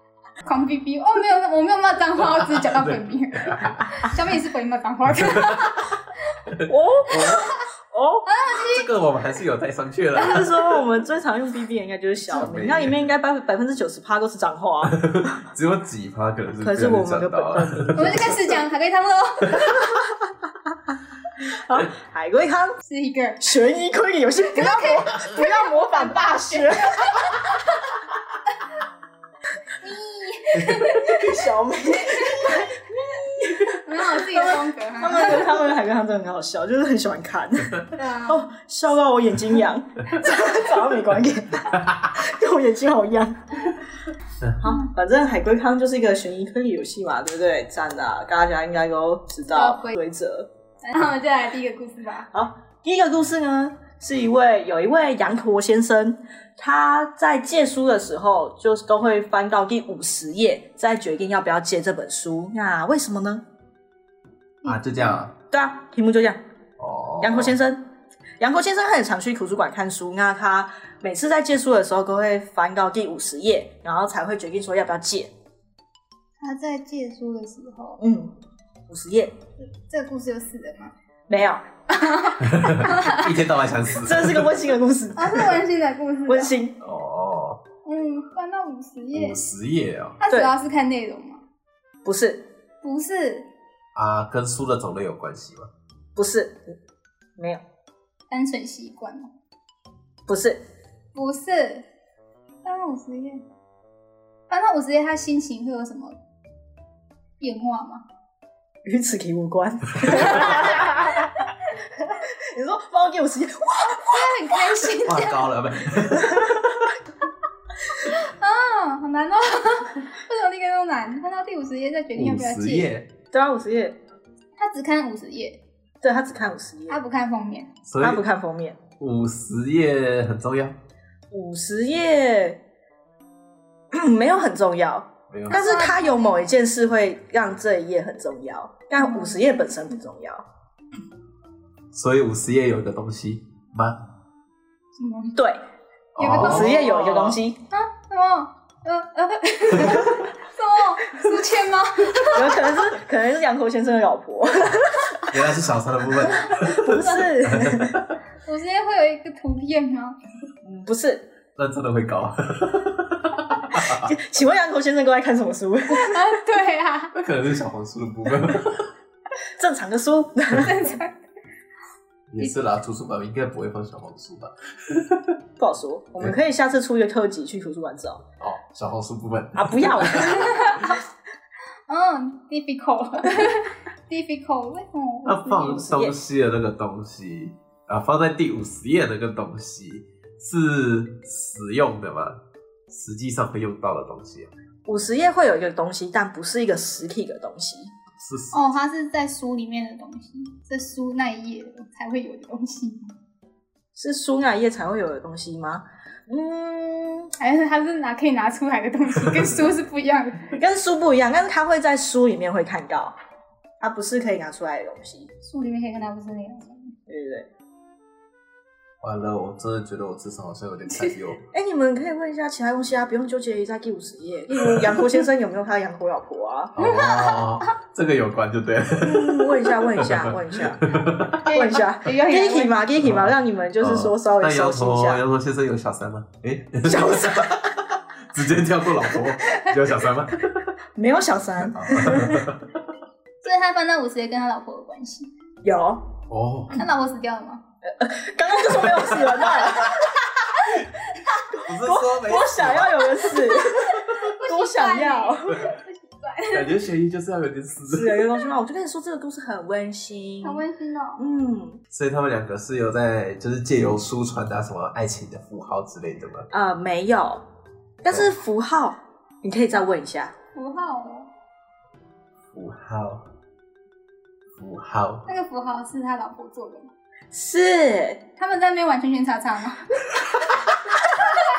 狂逼逼！哦，没有，我没有骂脏话，我只是讲到本名。小美也是本名骂脏话。哦哦，这个我们还是有带上去 了。他是说我们最常用 B B 应该就是小小明，明那里面应该百百分之九十趴都是脏话，啊只有几趴可能是可是被我人们的讲本到啊本了。名我们就开始讲海龟汤喽， 好，海龟汤是一个悬疑推理游戏，不要模不要模仿大学。 小美，很好自己的风格哈。他们他们海龟汤真的很好笑，就是很喜欢看，对啊，哦，笑到我眼睛痒， 早上没关系，跟我眼睛好痒。好，反正海龟汤就是一个悬疑推理游戏嘛，对不对？赞的，大家应该都知道知道规则。那我们就来第一个故事吧。第一个故事呢，是一位有一位羊驼先生，他在借书的时候，就是都会翻到第五十页，再决定要不要借这本书。那为什么呢？ 啊，就这样啊。对啊，题目就这样。哦，杨国先生，杨国先生他很常去图书馆看书，那他每次在借书的时候都会翻到第五十页，然后才会决定说要不要借。他在借书的时候，嗯，五十页这个故事有死人吗？，没有，一天到晚想 死。这是个温馨的故事 啊，是温馨的故事。温。馨。哦，嗯，翻到五十页五。十页哦，他主要是看内容吗？不是，不是，啊，跟书的种类有关 系吗？不是，没有，单纯习惯吗？不是，不是，翻到五十页，翻到五十页，他心情会有什么变化吗？与此题无关。 你说翻到第五十页，哇，他很开心这 哇，样高了呗。啊，好难哦。 为什么那个都难？翻到第五十页再决定要五不要十借。页，对啊，五十页，他只看五十页，对他只看五十页，他不看封面。所以他不看封面。五十页很重要。五十页、嗯没有很重要，没有，但是它有某一件事会让这一页很重要，但五十页本身不重要。所以五十页有一个东西吗？哦什么？对，有个五东十页有一个东。西，什么？呃呃， 什么？书签吗？有可能是 可能是杨头先生的老婆，原来是小三的部分。 不是，嗯五十页会有一个图片吗？ 不是。那真的会高， 请请问杨头先生都在看什么书？ 啊，对啊，那可能是小红书的部分。正常的书， 正常。也是啦，图书馆应该不会放小红书吧？不好说。我们可以下次出一个特辑去图书馆找哦，小红书部分。啊！不要，嗯，difficult，difficult，为什么？那放东西的那个东西啊，放在第五十页的那个东西是实用的吗？实际上会用到的东西啊、 五十页会有一个东西，但不是一个实体的东西。是实哦，它是在书里面的东西，在书那一页才会有的东西， 是书那一页才会有的东西吗？嗯，还是它是拿可以拿出来的东 西，跟书是不一样的。跟书不一样，但是它会在书里面会看到，它不是可以拿出来的东西，书里面可以看到，不是那样。 对不对？完了，我真的觉得我智商好像有点堪 忧。哎，你们可以问一下其他东西啊，不用纠结于在第五十页，例如杨国先生有没有他的杨国老婆 啊？哦，这个有关就对了。嗯问一下，问一下，问一下，问一 下。也有 g i k 点 i 嘛 g i k i 嘛，让你们就是说稍微那熟羊悉一驼下。羊驼先生哦有小三吗？诶，小三 直接跳过老婆，有小 三吗？没有小三，所以他翻到五十页跟他老婆有关系。有哦，嗯他老婆死掉了吗？刚刚就说没有死人啊，不是说没多想要有人 死，多想要。感觉悬疑就是啊要有点死，是有一个东西吗？我就跟你说，这个故事很温馨，很温馨哦。嗯。所以他们两个是有在就是借由书传达什么爱情的符号之类的吗？呃，没有，但是符号你可以再问一下。符号哦，符号，符号，那个符号是他老婆做的吗？ 是他们在那边玩圈圈叉叉 吗？